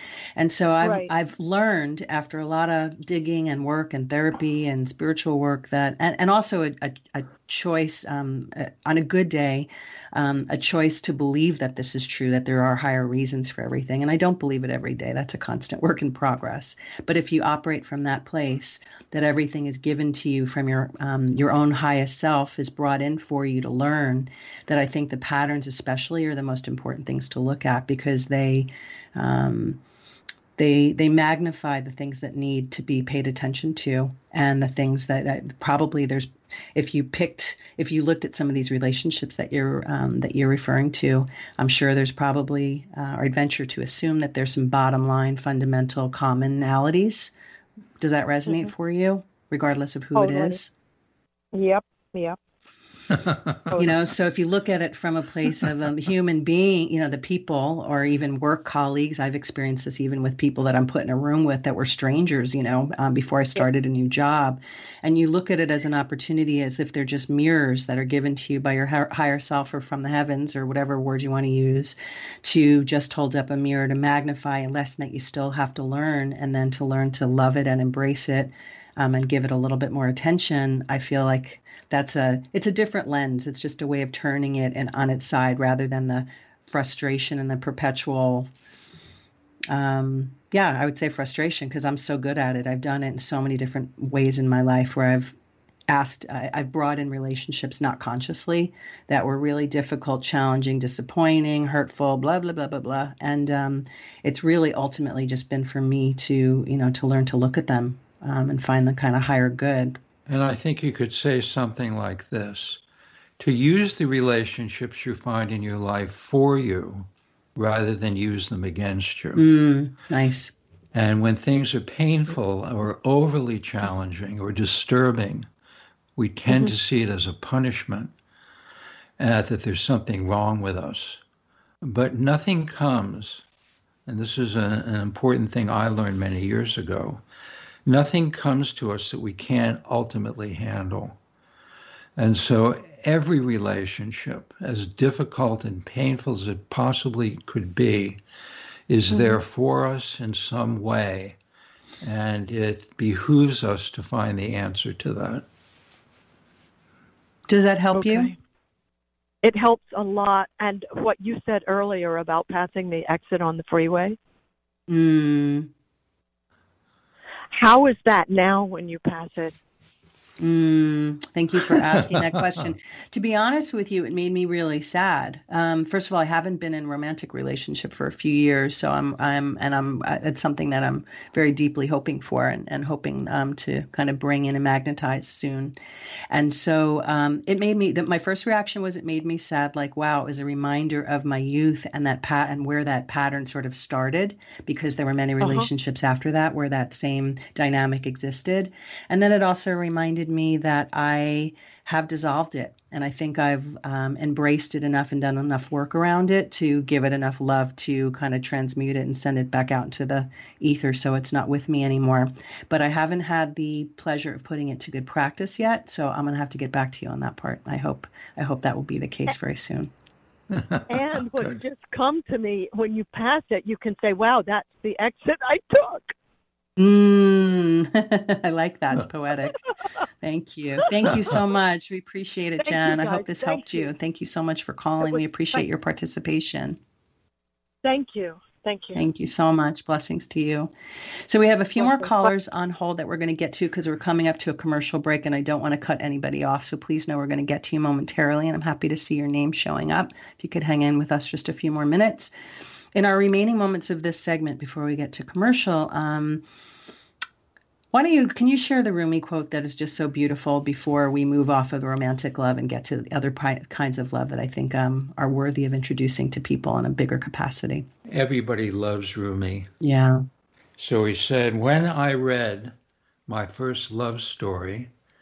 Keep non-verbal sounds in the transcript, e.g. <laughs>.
and so I've right. I've learned after a lot of digging and work and therapy and spiritual work that, and, and also a, a, a choice um, uh, on a good day um, a choice to believe that this is true, that there are higher reasons for everything. And I don't believe it every day. That's a constant work in progress. But if you operate from that place, that everything is given to you from your um, your own highest self is brought in for you to learn. That I think the patterns, especially, are the most important things to look at because they. Um, they they magnify the things that need to be paid attention to and the things that probably there's if you picked if you looked at some of these relationships that you're um, that you're referring to i'm sure there's probably uh, or i'd to assume that there's some bottom line fundamental commonalities. Does that resonate mm-hmm. for you regardless of who it is? Yep yep <laughs> you know so if you look at it from a place of a human being you know the people or even work colleagues i've experienced this even with people that i'm put in a room with that were strangers you know um, before i started a new job. And you look at it as an opportunity as if they're just mirrors that are given to you by your higher self or from the heavens or whatever word you want to use to just hold up a mirror to magnify a lesson that you still have to learn and then to learn to love it and embrace it um, and give it a little bit more attention i feel like that's a it's a different lens. It's just a way of turning it and on its side rather than the frustration and the perpetual um, yeah, I would say frustration because I'm so good at it. I've done it in so many different ways in my life where I've asked, I, have brought in relationships not consciously that were really difficult, challenging, disappointing, hurtful, blah, blah, blah, blah, blah. And um, it's really ultimately just been for me to, you know, to learn to look at them um, and find the kind of higher good and I think you could say something like this to use the relationships you find in your life for you rather than use them against you. Mm, nice. And when things are painful or overly challenging or disturbing, we tend mm-hmm. to see it as a punishment uh, that there's something wrong with us. But nothing comes, and this is a, an important thing I learned many years ago Nothing comes to us that we can't ultimately handle. And so every relationship, as difficult and painful as it possibly could be, is mm-hmm. there for us in some way. And it behooves us to find the answer to that. Does that help okay. you? It helps a lot. And what you said earlier about passing the exit on the freeway. Mm. How is that now when you pass it? Mm, thank you for asking that <laughs> question. to be honest with you, it made me really sad. Um, first of all, I haven't been in a romantic relationship for a few years, so I'm, I'm, and I'm. Uh, it's something that I'm very deeply hoping for, and, and hoping um, to kind of bring in and magnetize soon. And so um, it made me. That my first reaction was it made me sad. Like, wow, it was a reminder of my youth and that pat and where that pattern sort of started, because there were many uh-huh. relationships uh-huh. after that where that same dynamic existed, and then it also reminded reminded me that I have dissolved it. And I think I've um, embraced it enough and done enough work around it to give it enough love to kind of transmute it and send it back out into the ether so it's not with me anymore. But I haven't had the pleasure of putting it to good practice yet. So I'm going to have to get back to you on that part. I hope I hope that will be the case very soon. and <laughs> what just come to me when you pass it, you can say, "Wow, that's the exit I took." Mm, <laughs> I like that. It's <laughs> poetic. Thank you. Thank you so much. We appreciate it, Jen. I hope this Thank helped you. you. Thank you so much for calling. We appreciate your participation. Thank you. Thank you. Thank you so much. Blessings to you. So we have a few more callers on hold that we're going to get to because we're coming up to a commercial break and I don't want to cut anybody off. So please know we're going to get to you momentarily and I'm happy to see your name showing up. If you could hang in with us just a few more minutes in our remaining moments of this segment before we get to commercial, um, why don't you can you share the Rumi quote that is just so beautiful before we move off of romantic love and get to the other pi- kinds of love that I think um, are worthy of introducing to people in a bigger capacity? Everybody loves Rumi. Yeah. So he said, when I read my first love story,